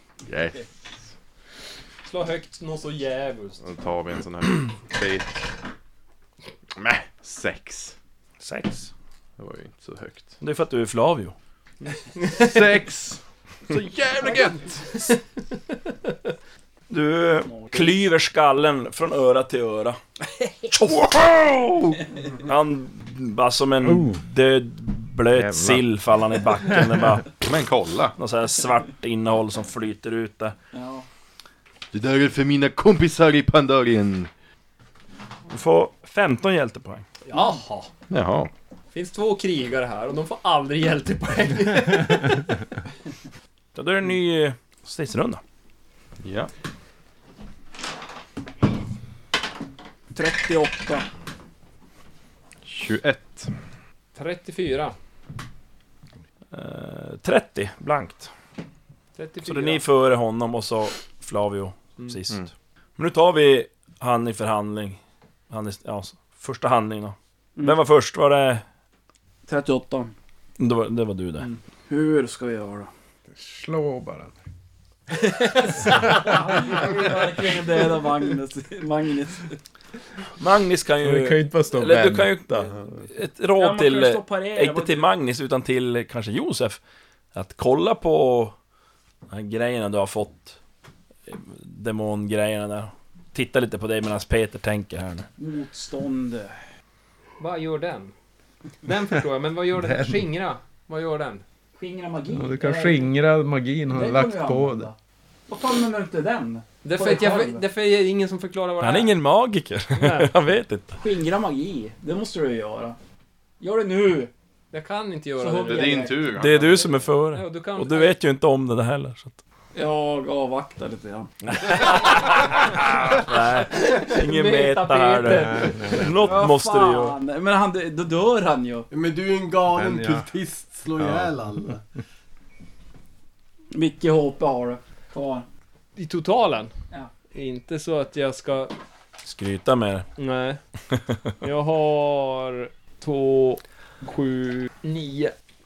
Yes. Slå högt, något så djävulskt. Då tar vi en sån här fet. Mäh, sex. 6. Det var ju inte så högt. Det är för att du är Flavio. Sex! Så jävla gött! Du eh, klyver skallen från öra till öra. Han bara som en död blöt Oh. Jävlar. sill faller han i backen. Det är bara Men kolla! något så här svart innehåll som flyter ut där. ja. Det där är för mina kompisar i Pandarien. Du får 15 hjältepoäng. Jaha! Jaha. Finns två krigare här och de får aldrig hjältepoäng. Då är det en ny eh, stridsrunda. Ja. 38. 21. 34. Eh, 30 blankt. 34. Så det är ni före honom och så Flavio Mm. sist. Mm. Men nu tar vi han i förhandling. Han i, ja, första handling då. Mm. Vem var först? Var det... 38. Det var, det var du där. Mm. Hur ska vi göra? Slå bara. Jag vill verkligen döda Magnus. Magnus. Magnus kan Du ju... kan ju inte bara stå och eller du kan vänta. ju... Ett råd till... eh, parera. Inte till Magnus utan till eh, kanske Josef. Att kolla på de här grejerna du har fått. eh, Demongrejerna där. Titta lite på dig medan Peter tänker här nu. Motstånd. Vad gör den? Den förstår jag, men vad gör den? Skingra. Vad gör den? Skingra magin. Ja, du kan Det- skingra magin han har det kommer lagt jag på använda. dig. Vad fan menar du inte den? Därför, På dig att jag, själv. därför är det ingen som förklarar vad Han är det ingen magiker. Nej. Han vet inte. Skingra magi. Det måste du göra. Gör det nu. Jag kan inte göra Så Det det. är din tur. Det är du som är före. Ja, du kan... Och du vet ju inte om det där heller. Så att, Jag avvaktar lite grann. nej, ingen meta här du. Meta-Peter. Något måste du göra. Fan, Men han, då dör han ju. Men du är ju en galen Men ja. kultist. Slå Ja. ihjäl alla. Mycket HP har du kvar. I totalen? Ja. Inte så att jag ska... Skryta med det. Nej. Jag har... Två... Sju... Nio.